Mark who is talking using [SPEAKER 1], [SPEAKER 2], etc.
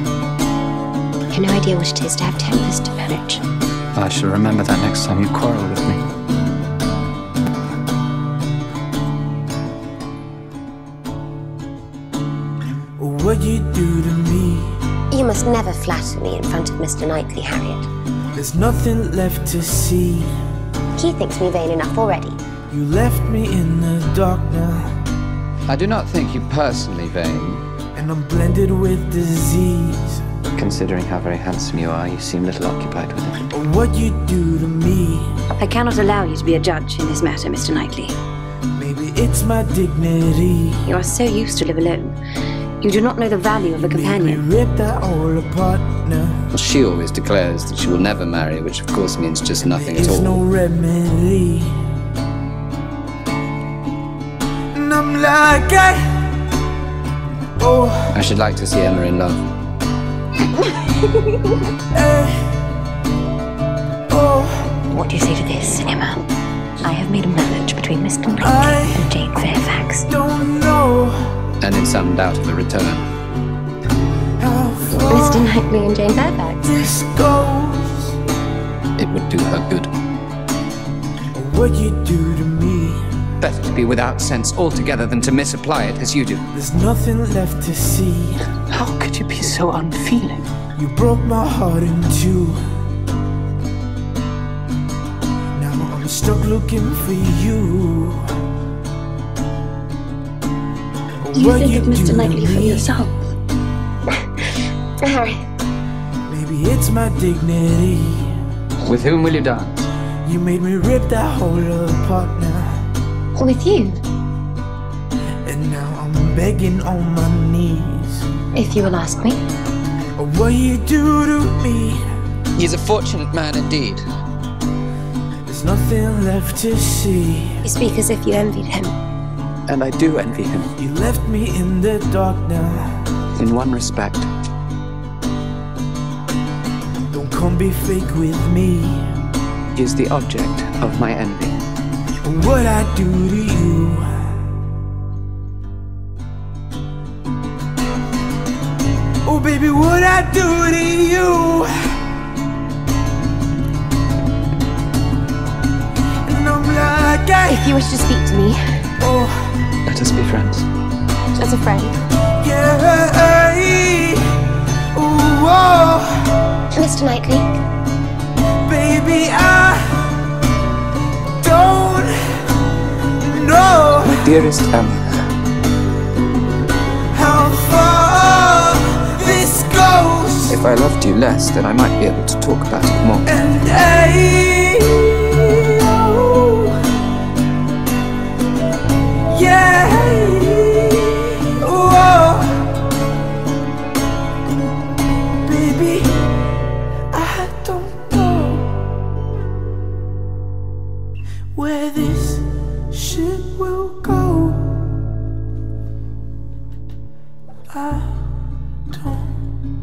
[SPEAKER 1] You have no idea what it is to have tempers to manage.
[SPEAKER 2] I shall remember that next time you quarrel with me.
[SPEAKER 3] What you do to me?
[SPEAKER 1] You must never flatter me in front of Mr. Knightley, Harriet.
[SPEAKER 3] There's nothing left to see.
[SPEAKER 1] He thinks me vain enough already.
[SPEAKER 3] You left me in the dark now,
[SPEAKER 2] I do not think you personally vain.
[SPEAKER 3] and I'm blended with disease.
[SPEAKER 2] Considering how very handsome you are, you seem little occupied with it.
[SPEAKER 3] What you do to me?
[SPEAKER 4] I cannot allow you to be a judge in this matter, Mr. Knightley.
[SPEAKER 3] Maybe it's my dignity.
[SPEAKER 4] You are so used to live alone. You do not know the value of a
[SPEAKER 3] Make me
[SPEAKER 4] companion.
[SPEAKER 3] rip that all apart now.
[SPEAKER 2] Well, she always declares that she will never marry, which of course means just nothing at
[SPEAKER 3] There's
[SPEAKER 2] all.
[SPEAKER 3] no remedy. I, oh,
[SPEAKER 2] I should like to see Emma in love.
[SPEAKER 3] eh, oh,
[SPEAKER 4] What do you say to this, Emma? I have made a marriage between Mr. Knightley
[SPEAKER 3] I-
[SPEAKER 4] and Jane Fairfax.
[SPEAKER 3] don't know
[SPEAKER 2] And in some doubt of a return.
[SPEAKER 3] how
[SPEAKER 1] Mr. Knightley and Jane Fairfax.
[SPEAKER 3] this goes.
[SPEAKER 2] It would do her good.
[SPEAKER 3] What you do to me?
[SPEAKER 2] Better to be without sense altogether than to misapply it as you do.
[SPEAKER 3] There's nothing left to see.
[SPEAKER 2] How could you be so unfeeling?
[SPEAKER 3] You broke my heart in two. Now I'm stuck looking for you.
[SPEAKER 4] You
[SPEAKER 3] What
[SPEAKER 4] think of Mr. Knightley for yourself.
[SPEAKER 1] Harry,
[SPEAKER 3] Maybe it's my dignity.
[SPEAKER 2] With whom will you dance?
[SPEAKER 3] You made me rip that whole apart now.
[SPEAKER 1] With you,
[SPEAKER 3] And now I'm begging on my knees.
[SPEAKER 1] if you will ask me.
[SPEAKER 3] What you do to me?
[SPEAKER 2] He's a fortunate man indeed.
[SPEAKER 3] There's nothing left to see.
[SPEAKER 1] You speak as if you envied him.
[SPEAKER 2] And I do envy him.
[SPEAKER 3] You left me in the dark now.
[SPEAKER 2] In one respect.
[SPEAKER 3] Don't come be fake with me.
[SPEAKER 2] He is the object of my envy.
[SPEAKER 3] What I do to you? Oh, baby, what I do to you? And I'm like, I,
[SPEAKER 1] If you wish to speak to me
[SPEAKER 3] oh,
[SPEAKER 2] Let us be friends.
[SPEAKER 1] as a friend,
[SPEAKER 3] yeah. Ooh, oh,
[SPEAKER 1] Mr. Knightley,
[SPEAKER 3] baby, I
[SPEAKER 2] dearest Emma,
[SPEAKER 3] how far this goes.
[SPEAKER 2] if I loved you less, then I might be able to talk about it more.
[SPEAKER 3] And I, oh, yeah, oh, baby, I don't know where this Ah.